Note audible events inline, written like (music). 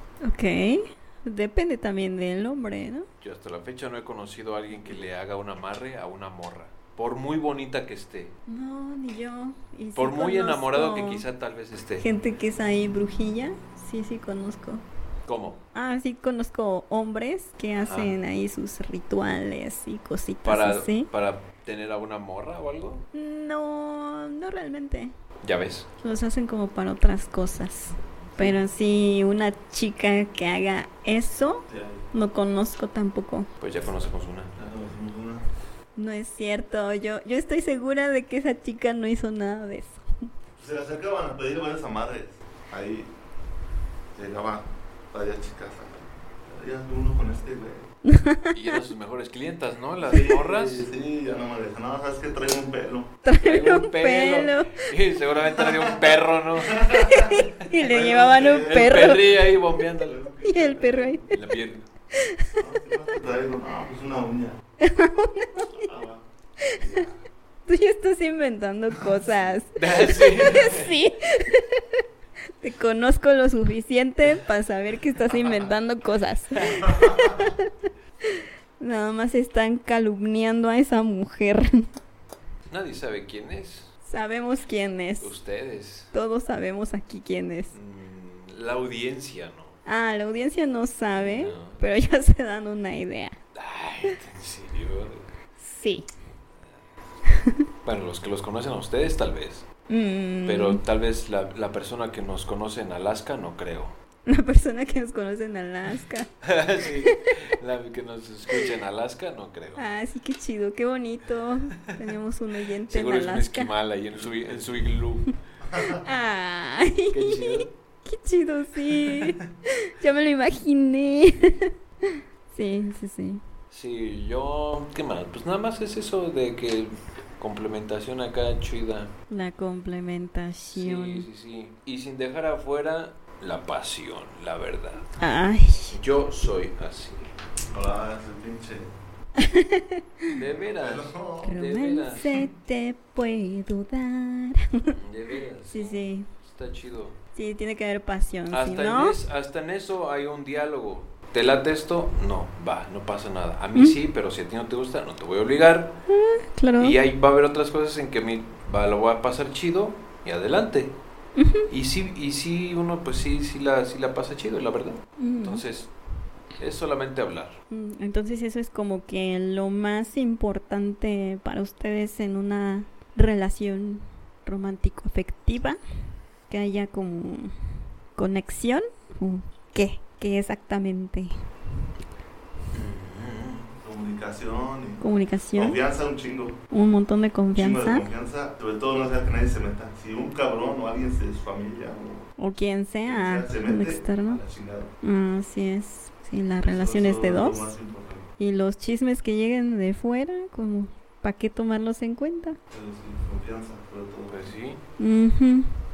Ok. Depende también del hombre, ¿no? Yo hasta la fecha no he conocido a alguien que le haga un amarre a una morra, por muy bonita que esté, No, ni yo. Y sí por muy enamorado que conozco quizá tal vez esté. Gente que es ahí brujilla, sí, sí conozco. ¿Cómo? Ah, sí conozco hombres que hacen ahí sus rituales y cositas para, así. para tener a una morra o algo. No, no realmente. Ya ves. Los hacen como para otras cosas. Pero sí, una chica que haga eso, Ya, ya no conozco tampoco. Pues ya conocemos una. conocimos una. No es cierto, yo, yo estoy segura de que esa chica no hizo nada de eso. Pues, se le acercaban a pedir varios amarres. Ahí llegaban varias chicas. acá. Ya uno con este, güey. Y eran sus mejores clientas, ¿no? Las Sí, morras. Sí, sí, ya no me decían, no, sabes que traigo un pelo. Traía Traía un pelo. Y seguramente traía un perro, ¿no? Y le llevaban un El El (laughs) perro. perrillo ahí bombeándole. (laughs) (laughs) Y el perro ahí. En la (laughs) pierna. No, ¿qué más te traigo? No, pues (laughs) una uña. Ah, va. Tú ya estás (laughs) inventando cosas. Ah, Sí. (laughs) Sí. Te conozco lo suficiente para saber que estás inventando (laughs) cosas. Nada más están calumniando a esa mujer. Nadie sabe quién es. Sabemos quién es. Ustedes. Todos sabemos aquí quién es. Mm, La audiencia, ¿no? Ah, la audiencia no sabe, No. pero ya (laughs) se dan una idea. Ay, en serio. Sí. Bueno, los que los conocen a ustedes, tal vez. Mm, Pero tal vez la, la persona que nos conoce en Alaska, no creo. La persona que nos conoce en Alaska. (laughs) Sí. La que nos escucha en Alaska, no creo. Ah, sí, qué chido, qué bonito. Tenemos un oyente Seguro en es un Alaska. esquimal ahí en su, en su iglú. Ay, Qué chido. qué (laughs) chido, (laughs) sí. Ya me lo imaginé. (laughs) Sí, sí, sí. Sí, yo. ¿Qué más? Pues nada más es eso de que complementación acá chida. La complementación. Sí, sí, sí. Y sin dejar afuera la pasión, la verdad. Ay, Yo soy así. Hola, ese Ah, (laughs) pinche. De veras. No. De veras. romance te puedo dar. (laughs) De veras. Sí, ¿no? sí. Está chido. Sí, tiene que haber pasión, si Hasta, no. en es- hasta en eso hay un diálogo. ¿Te late esto? No, va, no pasa nada. A mí Mm. sí, pero si a ti no te gusta, no te voy a obligar. Claro. Y ahí va a haber otras cosas en que me va, lo voy a pasar chido y adelante. Y sí, y sí, uno pues sí, sí la, sí la pasa chido, la verdad. Mm. Entonces, es solamente hablar. Mm, Entonces eso es como que lo más importante para ustedes en una relación romántico-afectiva, que haya como conexión. ¿O ¿Qué? ¿Qué exactamente? Comunicación y ¿Comunicación? confianza, un chingo. ¿Un montón de Un chingo de confianza? confianza. Sobre todo no sea que nadie se meta. Si un cabrón o alguien de su familia o ¿O quien quien sea? sea, se ¿Un mete, externo? a la chingada. Ah, Así es. Sí, las Eso- relaciones Pues eso de es lo dos. más importante. Y los chismes que lleguen de fuera, como, ¿para qué tomarlos en cuenta? Pero sí, confianza, sobre todo. Pues sí. Ujú.